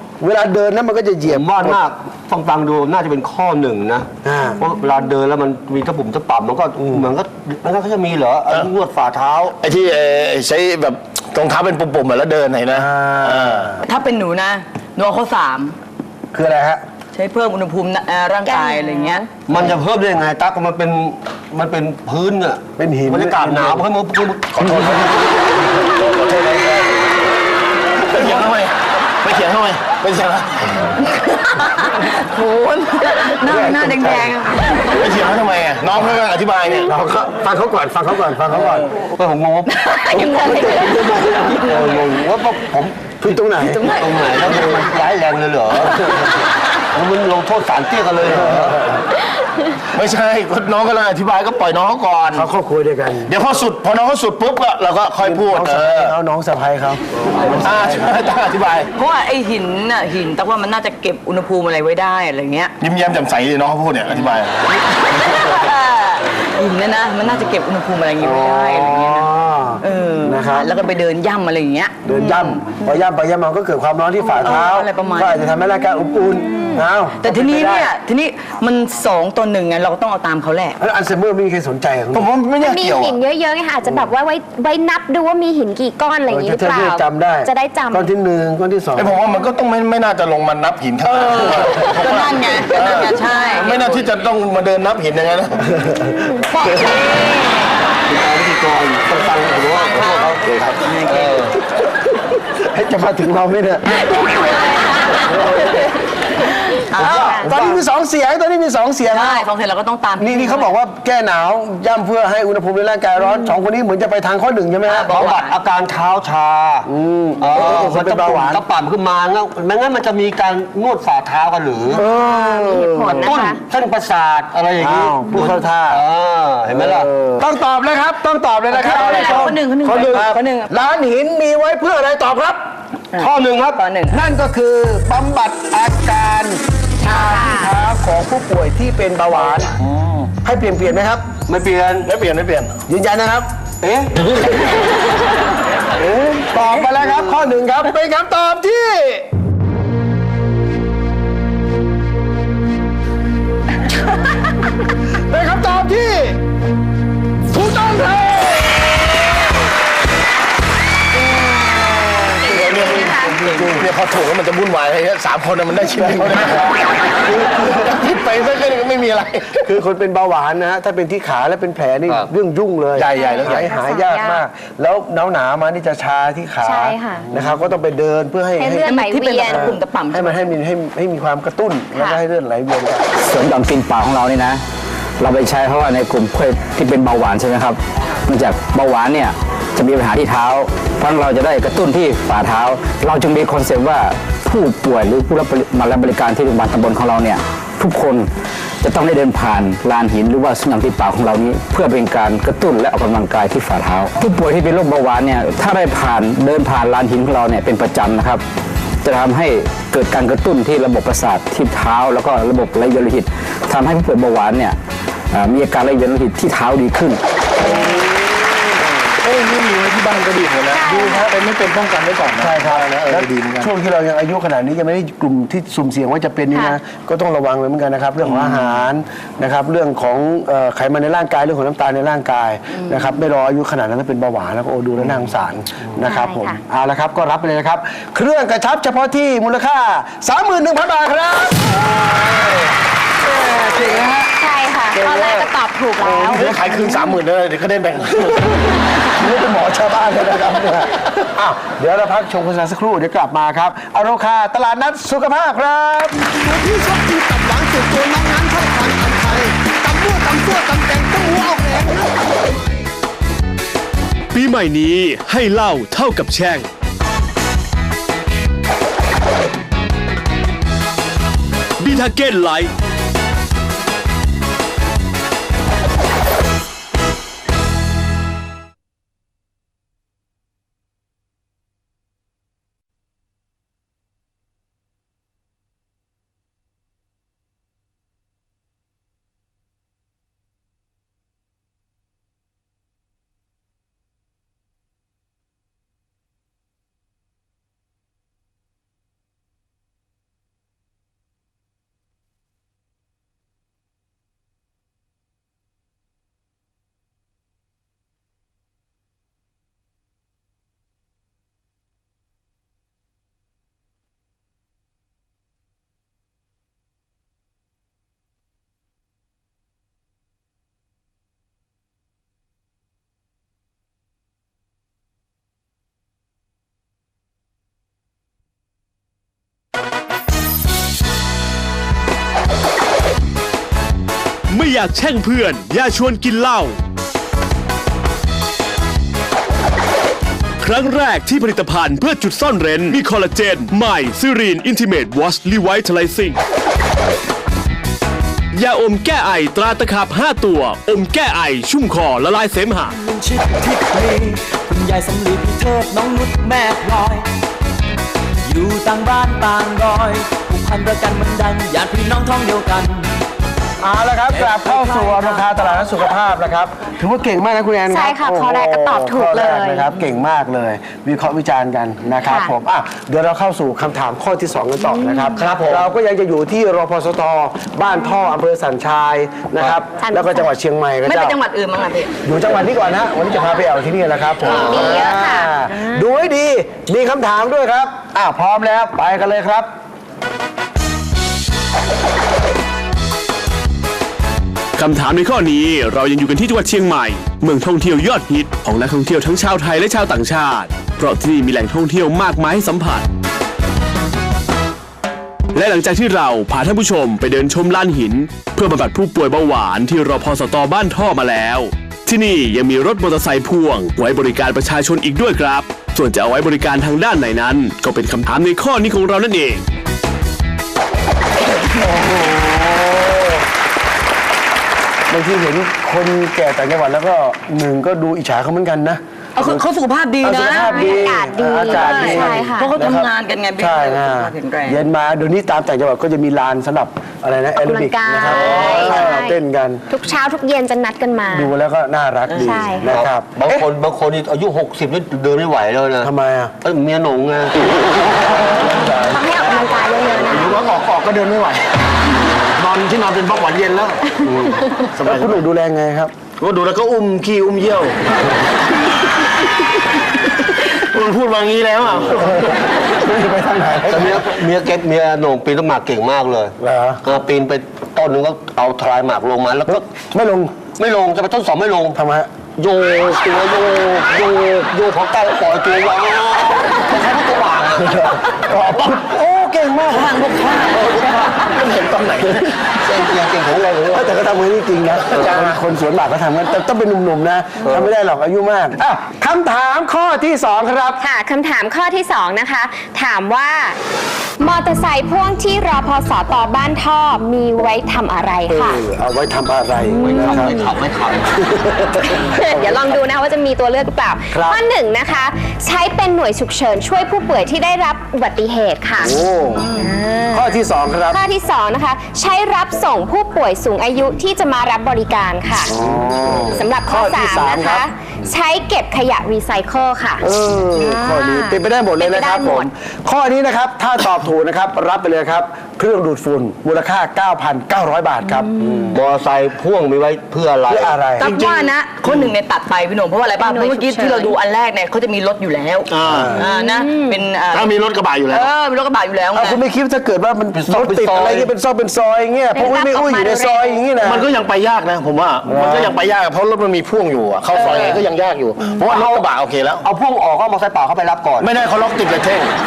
เวลาเดินนั้นมันก็จะเหยียบผมว่าน่าฟังฟังดูน่าจะเป็นข้อหนึ่งนะอ่าเพราะเวลาเดินแล้วมันมีตะปุ่มตะปับมันก็เหมือนก็มันก็จะมีเหรอไอ้นวดฝ่าเท้า ไอ้ที่เอ่อใช้แบบรองเท้าเป็นปุ่มๆอะแล้วเดินไหนนะอ่าถ้าเป็นหนูนะหนูเอาข้อสามคืออะไรฮะ ใช้เพิ่มอุณหภูมิเอ่อร่างกายอะไรเงี้ย มันจะเพิ่มได้ยังไงตั๊กมันเป็นมันเป็นพื้นอะเป็นหิน บรรยากาศหนาวมันมันมันขอโทษไปเถียงทำไมไปเถียงทำ ไมไปเถียงทำไมโหหน้าหน้าแดงๆอะไปเถียงเขาทำไมอะน้องเขากำลังอธิบายเนี่ยเราก็ฟังเขาก่อนฟังเขาก่อนฟังเขาก่อนเออผมงงว่าเอองงว่าผมผิดตรงไหนตรงไหนแล้วมันมันร้ายแรงเลยเหรอมันลงโทษสารเตี้ยกันเลยเหรอ ไม่ใช่ก็น้องกำลังอธิบายก็ปล่อยน้องเขาก่อน เขาครอบครัวเดียวกันเดี๋ยวพอสุดพอน้องเขาสุดปุ๊บก็เราก็ค่อยพูดน้องเอสะพ้ายอเขาน้องสะพ้ายเขาอ่าใช่ต้องอธิบาย เพราะว่าไอหินน่ะหินแต่ว่ามันน่าจะเก็บอุณหภูมิอะไรไว้ได้อะไรเงี้ยยิ้มแย้มแจ่มใสเลยน้องเขาพูดเนี่ยอธิบายหินเนี่ยนะมันน่าจะเก็บอุณหภูมิอะไรอย่างงี้ไว้ได้อะไรเงี้ยนะ เออนะครับ แล้วก็ไปเดินย่ำอะไรอย่างเงี้ย เดินย่ำพอย่ำไปย่ำมาก็เกิดความร้อนที่ฝ่าเท้าเอออะไรประมาณ ก็อาจจะทำให้ร่างกายอบอุ่นเอาแต่ทีนี้ป็ไปเนี่ยได้ทีนี้มันสองต่อหนึ่งไงเราก็ต้องเอาตามเขาแหละ แล้วอัลไซเมอร์ไม่มีใครสนใจของผมว่าไม่น่ามีเกี่ยวหิอะนเยอะๆไงค่ะอาจจะแบบว่าไว้ไว้นับดูว่ามีหินกี่ก้อนอะไรอย่างงี้หรือเปล่า จะจำได้จะได้จำก้อนที่หนึ่งก้อนที่สอง ไอ้ผมว่ามันก็ต้องไม่ไม่น่าจะลงมานับหินข้างล่างก็นั่นไงก็นั่นไงใช่ ไม่น่าที่จะต้องมาเดินนับหินอย่างนั้นนะพิธีกร ษเขาเลยครับให้จะมาถึงเราไหมเนี่ยอ้าว ตอนนี้มีสองเสียงตอนนี้มีสองเสียงใช่สองเสร็จเราก็ต้องตามนี่นี่เขาบอกว่าแก้หนาวย่ำเพื่อให้อุณหภูมิในร่างกายร้อนสองคนนี้เหมือนจะไปทางข้อหนึ่งใช่ไหมฮะ บำบัดอาการเท้าชาอืมเออคนเป็นเบาหวาน กระปั่มขึ้นมางั้นไม่งั้นมันจะมีการนวดฝ่าเท้ากันหรือมีเหตุผลต้นนะคะ เส้นประสาทอะไรอย่างนี้อ้าวพูดเข้าท่า เออเห็นไหมล่ะต้องตอบเลยครับ ต้องตอบเลยนะครับข้อหนึ่งข้อหนึ่งข้อหนึ่งข้อหนึ่ง ร้านหินมีไว้เพื่ออะไรตอบครับ ข้อหนึ่งครับ ข้อหนึ่ง นั่นก็คือบำบัดอาการ ชาที่เท้าของผู้ป่วยที่เป็นเบาหวาน ให้เปลี่ยนเปลี่ยนไหมครับ ไม่เปลี่ยนไม่เปลี่ยนไม่เปลี่ยนยืนยันนะครับ เอ๊ะตอบมาแล้วครับ ข้อหนึ่งครับเป็นคำตอบที่ มันจะวุ่นวายอะไรเงี้ยสามคนน่ะมันได้ชิ้นเดียวนะผิดไปสักแค่นี้ก็ไม่มีอะไร คือคนเป็นเบาหวานนะฮะถ้าเป็นที่ขาและเป็นแผลนี่ครับเรื่องยุ่งเลยใหญ่ๆแล้วใหญ่ หายหายากมาก แล้วหนาวหนาๆมานี่จะชาที่ขาใช่ค่ะนะครับก็ต้องไปเดินเพื่อให้ให้เลือดไหลที่เป็นเวียนตะปุ่มตะป่ำให้มันให้มีให้ให้มีความกระตุ้นแล้วก็ให้เลือดไหลเวียนกันเสริมดำกินเปล่าของเรานี่นะ เราไปใช้เพราะว่าในกลุ่มผู้ที่เป็นเบาหวานใช่ไหมครับเนื่องจากเบาหวานเนี่ย จะมีปัญหาที่เท้า เพราะเราจะได้กระตุ้นที่ฝ่าเท้า เราจึงมีคอนเซปต์ว่าผู้ป่วยหรือผู้รับมารับบริการที่โรงพยาบาลตำบลของเราเนี่ยทุกคนจะต้องได้เดินผ่านลานหินหรือว่าสนามที่ป่าของเรานี้ เพื่อเป็นการกระตุ้นและออกกำลังกายที่ฝ่าเท้า ผู้ป่วยที่เป็นโรคเบาหวานเนี่ยถ้าได้ผ่านเดินผ่านลานหินของเราเนี่ยเป็นประจำนะครับ จะทำให้เกิดการกระตุ้นที่ระบบประสาทที่เท้า แล้วก็ระบบไหลเวียนโลหิตทำให้ผู้ป่วยเบาหวานเนี่ยมีอาการไหลเวียนโลหิตที่เท้าดีขึ้น ที่บ้านก็ดีเหมือนกันนะดีครับเป็นไม่เป็นป้องกันไว้ก่อนนะใช่ครับนะเอแล้วอดีเหมือนกัน ช่วงที่เรายังอายุขนาดนี้ยังไม่ได้กลุ่มที่สุ่มเสี่ยงว่าจะเป็นนี่นะค่ะก็ต้องระวังเลยเหมือนกันนะครับ เรื่องของอาหารนะครับ เรื่องของเอ่อไขมันในร่างกาย เรื่องของน้ำตาลในร่างกายนะครับ ไม่รออายุขนาดนั้นแล้วเป็นเบาหวานแล้วก็โอ้ดูแล้วน่าสงสารนะครับผมเอาละครับ ก็รับไปเลยนะครับ เครื่องกระชับเฉพาะที่มูลค่า 31,000 บาทครับเก่งนะฮะ ใช่ ค่ะตอนแรกก็ตอบถูกแล้วเดี๋ยวขายคืนสามหมื่นเลยเดี๋ยวก็ได้แบ่งนี่เป็นหมอชาวบ้านเลยนะครับเนี่ยอ้าวเดี๋ยวเราพักชมโฆษณาสักครู่เดี๋ยวกลับมาครับอโรคาตลาดนัดสุขภาพครับตัวที่ชอบกินตับหวานส่วนตัวน้องนั้นชอบทานตำไทยตำมั่วตำซั่วตำแตงต้องหัวออกแรงนะปีใหม่นี้ให้เหล้าเท่ากับแช่งบีทาเก้นไลท์ อยากแช่งเพื่อน อย่าชวนกินเหล้าครั้งแรกที่ผลิตภัณฑ์เพื่อจุดซ่อนเร้น มีคอลลาเจน ใหม่ซิรีนอินทิเมตวอชลีไวท์ไลซิงยาอมแก้ไอตราตะขาบ5 ตัว อมแก้ไอชุ่มคอละลายเสมหะลุงชิดทิศมีคุณยายสำลีพี่เทิดน้องนุชแม่พลอย อยู่ต่างบ้านต่างรอยผูกพันประกันมันดังญาติพี่น้องท้องเดียวกัน เอาละครับกลับเข้าสู่ราคาตลาดนัดสุขภาพนะครับถือว่าเก่งมากนะคุณแอนครับใช่ค่ะโโหข้อแรกก็ตอบถูกข้อแรเลยนะครับเก่งมากเลย วิเคราะห์วิจารณ์กันนะครับค่ะ ผมอะเดี๋ยวเราเข้าสู่คำถามข้อที่ 2 กันต่อนะครับครับผม เราก็ยังจะอยู่ที่รพสตบ้านท่ออำเภอสันทรายนะครับแล้วก็จังหวัดเชียงใหม่ก็ไม่เจ้าไปจังหวัดอื่นมั้งอะพี่ อยู่จังหวัดนี้ก่อนนะ วันนี้จะพาไปแอวที่นี่แหละครับผมมีเยอะค่ะ อ่าดูให้ดี มีคำถามด้วยครับ อะพร้อมแล้วไปกันเลยครับ คำถามในข้อนี้เรายังอยู่กันที่จังหวัดเชียงใหม่ เมืองท่องเที่ยวยอดฮิตของนักท่องเที่ยวทั้งชาวไทยและชาวต่างชาติ เพราะที่นี่มีแหล่งท่องเที่ยวมากมายให้สัมผัส และหลังจากที่เราพาท่านผู้ชมไปเดินชมลานหิน เพื่อบำบัดผู้ป่วยเบาหวานที่รอพอสตอบ้านท่อมาแล้ว ที่นี่ยังมีรถมอเตอร์ไซค์พ่วง ไว้บริการประชาชนอีกด้วยครับ ส่วนจะเอาไว้บริการทางด้านไหนนั้น ก็เป็นคำถามในข้อนี้ของเรานั่นเอง บางทีเห็นคนแก่ต่างจังหวัดแล้วก็หนึ่งก็ดูอิจฉาเขาเหมือนกันนะ เอาคือเขาสุขภาพดีเอานะสุขภาพดีอากาศดีอากาศดีใช่ค่ะ เพราะเขาทำงานกันไงเป็นใช่นะสุขภาพแข็งแรง เย็นมาเดี๋ยวนี้ตามต่างจังหวัดก็จะมีลานสำหรับอะไรนะแอโรบิกออกกำลังกายนะครับใช่เต้นกัน ทุกเช้าทุกเย็นจะนัดกันมา ดูแล้วก็น่ารักดีใช่ นะครับบางคนบางคนนี่อายุ 60นี่เดินไม่ไหวเลยนะทำไมอะ เอ้ยเมียหนงไงต้องให้ออกกำลังกายเยอะๆนะหรือว่าออกออกก็เดินไม่ไหว นอนที่นอนเป็นเบาหวานเย็นแล้วสแล้บาวยคุณหนูดูแลไงครับก็ดูแล้วก็อุ้มขี้อุ้มเยี่ยวมันพูดมางี้แล้วอะไปทางไหนแต่เมียเมียเก็บเมียโหน่งปีนต้นหมากเก่งมากเลยเหรอเออปีนไปต้นหนึงก็เอาทลายหมากลงมาแล้วก็ไม่ลงไม่ลงจะไปต้นสองไม่ลงทำไมฮะโยกตัวโยกโยกโยกของใกล้ปล่อยตัววางใช้ตัววางอะโอ้เก่งมากทางลูกค้า เห็นตอนไหนเก่งเก่งเก่งของอะไรเลยแต่ก็ทำกันจริงๆนะคนคนสวนหมากก็ทำกันแต่ต้องเป็นหนุ่มๆนะทำไม่ได้หรอกอายุมากอะคำถามข้อที่สองครับ ค่ะคำถามข้อที่2นะคะ ถามว่ามอเตอร์ไซค์พ่วงที่รอพอสตบ้านท่อมีไว้ทำอะไรเอค่ะอเอาไว้ทำอะไรนะครับไม่ขับไม่ขับเดี๋ยวลองดูนะคะว่าจะมีตัวเลือกหรือเปล่าครับข้อหนึ่งนะคะ ใช้เป็นหน่วยฉุกเฉินช่วยผู้ป่วยที่ได้รับอุบัติเหตุค่ะโอ้ข้อที่สองครับ ข้อที่2นะคะ ใช้รับส่งผู้ป่วยสูงอายุที่จะมารับบริการค่ะสำหรับข้อข้อที่3สามนะครัคะ บ ใช้เก็บขยะรีไซเคิลค่ะ เออข้อนี้เป็นไปได้หมดเลยนะครับเป็นไปได้ผหมมด ข้อนี้นะครับถ้าตอบถูกนะครับรับไปเลยครับ เครื่องดูดฝุ่นมูลค่า 9,900 บาทครับ มอเตอร์ไซค์พ่วงมีไว้เพื่ออะไร เพื่ออะไร ตับว่านะคนหนึ่งเนี่ยตัดไปพี่หนุ่มเพราะว่าอะไรป่ะเป็นเพหน่วยราะเมื่อกี้ฉุกเฉินที่เราดูอันแรกเนี่ยเขาจะมีรถอยู่แล้วอ่า อ่านะเป็นอ่าถ้ามีรถกระบะอยู่แล้วเออมีรถกระบะอยู่แล้วไง เอาคุณไม่คิดว่าถ้าเกิดว่ามันเป็นซรอกถติดเป็นซอยอะไรเงี้ยเป็นซอกเป็นซอยอย่างเงี้ยเพราะว่าไม่อุ้ยอยู่ในซอยอย่างงี้นะ มันก็ยังไปยากนะ ผมว่า มันก็ยังไปยากเพราะรถมันมีพ่วงอยู่อะเข้าซอยไงก็ยังยากอยู่ เพราะว่ารถกระบะโอเคแล้ว เอาพ่วงออกก็เอามอเตอร์ไซค์เปล่าเข้าไปรับก่อน ไม่ได้เขาล็อกติดเลยเท่ง